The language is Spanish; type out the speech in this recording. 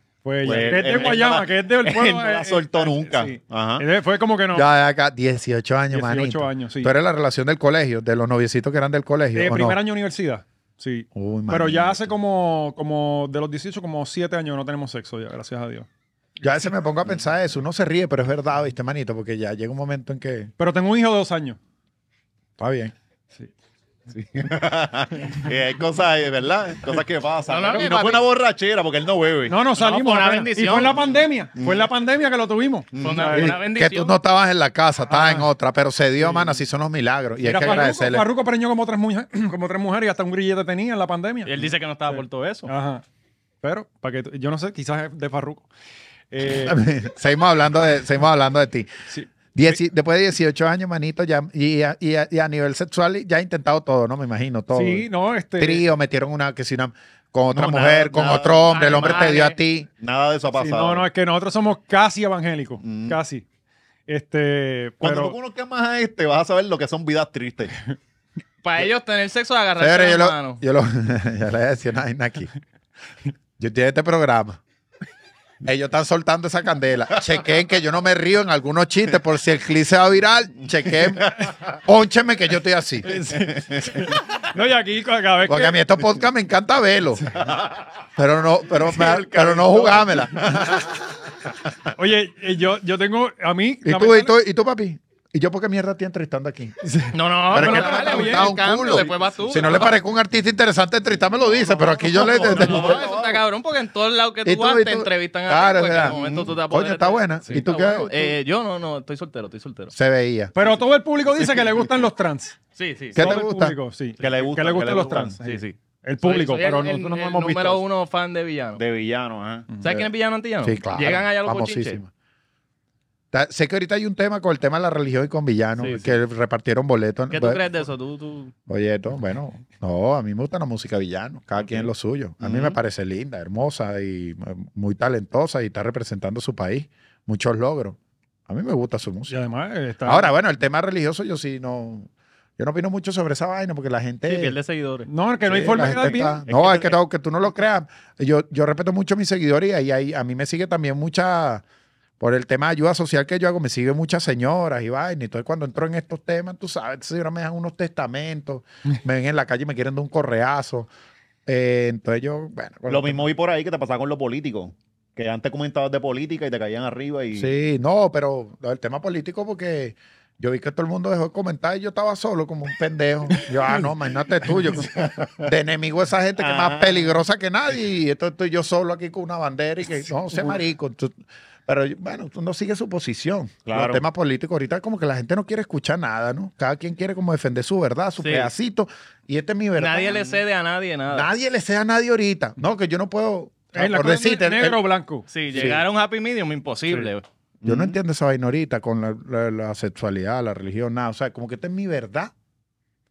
Pues, Pues, ya, que es de él- él no Guayama, la- que es del él pueblo. no la eh, soltó eh, nunca. Ah. sí. Ajá. Él Fue como que no. Ya, ya, acá, 18 años, 18 manito. años, sí. Tú eres la relación del colegio, de los noviecitos que eran del colegio, De eh, ¿o primer no? año de universidad. Sí. Uy, Pero ya manito. hace como, como de los 18, como 7 años no tenemos sexo ya, gracias a Dios. Yo a veces me pongo a pensar eso. Uno se ríe, pero es verdad, ¿viste, manito? Porque ya llega un momento en que... Pero tengo un hijo de dos años. Está bien. Sí. Y hay cosas, eh, ¿verdad? Cosas que pasan. No, no, Pero- que y no fue papi- una borrachera porque él no bebe. No, no salimos. fue una apenas. bendición. Y fue en la pandemia. Fue en Mm. la pandemia que lo tuvimos. Fue una, una bendición. Mm. Que tú no estabas en la casa, estabas en otra, pero se dio, mano, así son los milagros. Y hay Mira, que Farruko, agradecerle. Farruko preñó como tres, mujeres, como tres mujeres y hasta un grillete tenía en la pandemia. Y él dice que no estaba por todo eso. Ah, Ajá. Pero, para que tú- yo no sé, quizás es de Farruko. Eh, seguimos, hablando de, seguimos hablando de ti. sí. Dieci- después de 18 años, manito, ya, y, a- y a- y a nivel sexual ya he intentado todo, ¿no? Me imagino, todo. Sí, no, este. Trío, metieron una que si una con otra No, nada, mujer, con nada. otro hombre, el hombre te dio a Animales. ti. Nada de eso ha sí, pasado. no, no, es que nosotros somos casi evangélicos. Mm. Casi. Este. Cuando Pero, tú conozcas más a este, vas a saber lo que son vidas tristes. Para ellos tener sexo es agarrarse Señores, yo las lo, manos. yo lo- ya le voy a decir una vaina aquí. Yo estoy en este programa. Ellos están soltando esa candela. Chequen que yo no me río en algunos chistes por si el clip se va viral. Chequen, pónchenme que yo estoy así. no, y aquí cada vez Porque que. a mí estos podcasts me encanta verlos. Pero no, pero, me- pero no jugármela. Oye, eh, yo, yo tengo. A mí. ¿Y tú, y tú, y tú, papi? ¿Y yo por qué mierda estoy entrevistando aquí? No, no, Pero pero, es que dale, nada oye, más te ha gustado un cambio, culo. después vas tú. Si no le parezco un artista interesante, entrevistar me lo dice, pero aquí yo le... No, eso está cabrón porque en todos lados que ¿Y tú tú, vas y te tú? entrevistan a ti, Claro, es porque en verdad. algún momento tú te vas a Coño, poder- está buena. ¿Y tú qué? bueno. Eh, yo no, no, estoy soltero, estoy soltero. Se veía. Pero todo el público dice que le gustan los trans. Sí, sí. ¿Qué Todo te el gusta? público, sí. Que le gustan, que le los gustan. trans. Sí, sí. El público, Soy- soy pero el- nosotros no el hemos visto. número eso. uno fan de villano. De villano, ajá. ¿Sabes quién es villano antillano? Sí, claro. Llegan allá los bochinches. famosísima. Ta- Sé que ahorita hay un tema con el tema de la religión y con villanos Sí, sí. que repartieron boletos. ¿Qué tú Bueno, crees de eso? Tú, tú... Oye, esto, bueno, no, a mí me gusta la música villano, cada quien lo suyo. A mí me Ujú. parece linda, hermosa y eh, muy talentosa y está representando su país, muchos logros. A mí me gusta su Y música. además eh, está. Ahora, bueno, el tema religioso yo sí no, yo no opino mucho sobre esa vaina porque la gente... Sí, pierde seguidores. No, que no hay Sí, forma la de quedar gente bien. está- No, es que, no, que tú no lo creas. Yo, yo respeto mucho a mis seguidores y ahí, ahí- a mí me sigue también mucha. Por el tema de ayuda social que yo hago, me siguen muchas señoras y vaina. Entonces, cuando entro en estos temas, tú sabes, estas señoras me dejan unos testamentos, me ven en la calle y me quieren dar un correazo. Eh, entonces, yo, bueno. Lo mismo vi por ahí que te pasaba con los políticos. Que antes comentabas de política y te caían arriba y... Sí, no, pero el tema político, porque yo vi que todo el mundo dejó de comentar y yo estaba solo como un pendejo. Yo, ah, no, imagínate tú, yo, de enemigo a esa gente que es más Ah. peligrosa que nadie y esto estoy yo solo aquí con una bandera y que no, sea marico. tú- pero yo- bueno, uno sigue su posición. Claro. Los temas políticos ahorita como que la gente no quiere escuchar nada, ¿no? Cada quien quiere como defender su verdad, su Sí. pedacito. Y esta es mi verdad. Nadie le cede a nadie nada. Nadie le sea a nadie ahorita. No, que yo no puedo... Es la por cosa decirte, el- el- negro o blanco. Sí, llegar a un happy medium imposible. Yo no entiendo esa vaina ahorita con la, la- la sexualidad, la religión, nada. O sea, como que esta es mi verdad